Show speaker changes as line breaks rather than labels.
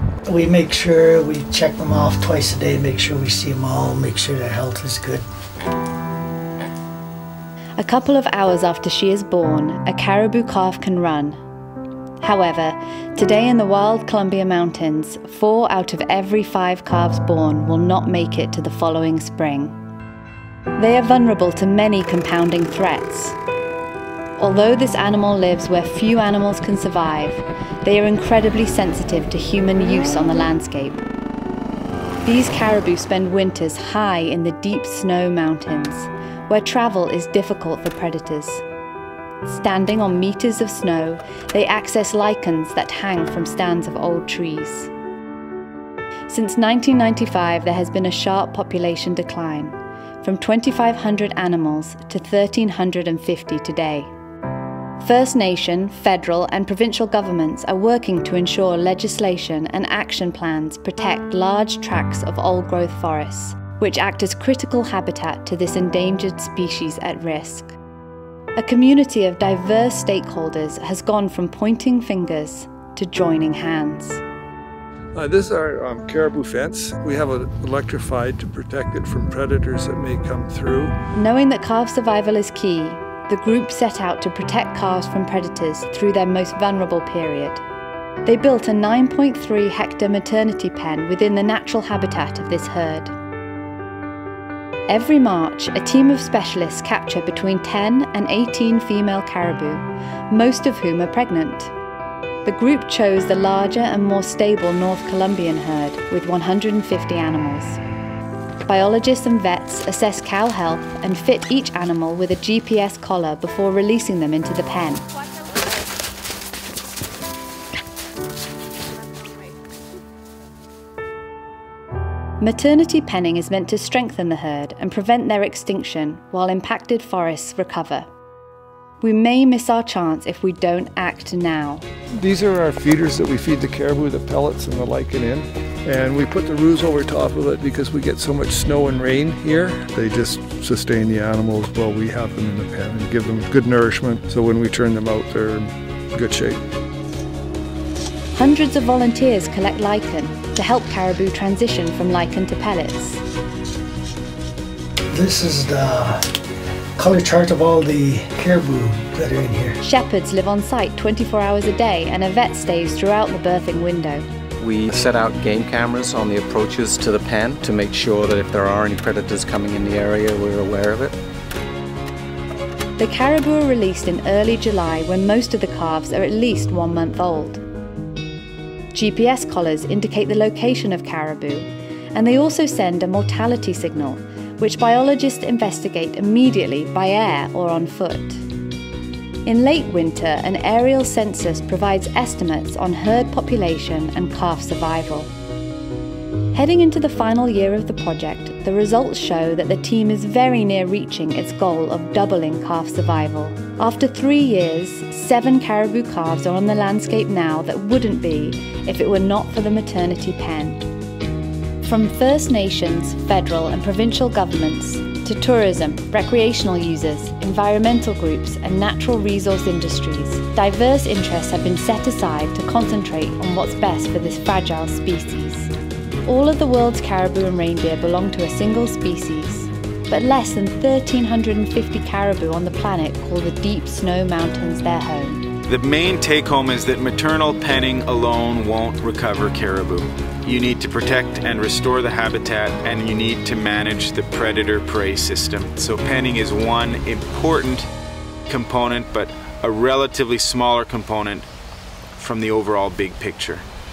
We make sure we check them off twice a day, make sure we see them all, make sure their health is good.
A couple of hours after she is born, a caribou calf can run. However, today in the wild Columbia Mountains, four out of every five calves born will not make it to the following spring. They are vulnerable to many compounding threats. Although this animal lives where few animals can survive, they are incredibly sensitive to human use on the landscape. These caribou spend winters high in the deep snow mountains, where travel is difficult for predators. Standing on meters of snow, they access lichens that hang from stands of old trees. Since 1995, there has been a sharp population decline, from 2,500 animals to 1,350 today. First Nation, federal, and provincial governments are working to ensure legislation and action plans protect large tracts of old growth forests, which act as critical habitat to this endangered species at risk. A community of diverse stakeholders has gone from pointing fingers to joining hands.
Uh, this is our um, caribou fence. We have it electrified to protect it from predators that may come through.
Knowing that calf survival is key, the group set out to protect calves from predators through their most vulnerable period. They built a 9.3 hectare maternity pen within the natural habitat of this herd. Every March, a team of specialists capture between 10 and 18 female caribou, most of whom are pregnant. The group chose the larger and more stable North Columbian herd with 150 animals. Biologists and vets assess cow health and fit each animal with a GPS collar before releasing them into the pen. Maternity penning is meant to strengthen the herd and prevent their extinction while impacted forests recover. We may miss our chance if we don't act now.
These are our feeders that we feed the caribou, the pellets and the lichen in. And we put the roos over top of it because we get so much snow and rain here. They just sustain the animals while we have them in the pen and give them good nourishment. So when we turn them out, they're in good shape.
Hundreds of volunteers collect lichen to help caribou transition from lichen to pellets.
This is the color chart of all the caribou that are in here.
Shepherds live on site 24 hours a day and a vet stays throughout the birthing window.
We set out game cameras on the approaches to the pen to make sure that if there are any predators coming in the area, we're aware of it.
The caribou are released in early July when most of the calves are at least one month old. GPS collars indicate the location of caribou, and they also send a mortality signal, which biologists investigate immediately by air or on foot. In late winter, an aerial census provides estimates on herd population and calf survival. Heading into the final year of the project, the results show that the team is very near reaching its goal of doubling calf survival. After three years, seven caribou calves are on the landscape now that wouldn't be if it were not for the maternity pen. From First Nations, federal, and provincial governments to tourism, recreational users, environmental groups, and natural resource industries, diverse interests have been set aside to concentrate on what's best for this fragile species. All of the world's caribou and reindeer belong to a single species, but less than 1,350 caribou on the planet call the deep snow mountains their home.
The main take home is that maternal penning alone won't recover caribou. You need to protect and restore the habitat, and you need to manage the predator prey system. So, penning is one important component, but a relatively smaller component from the overall big picture.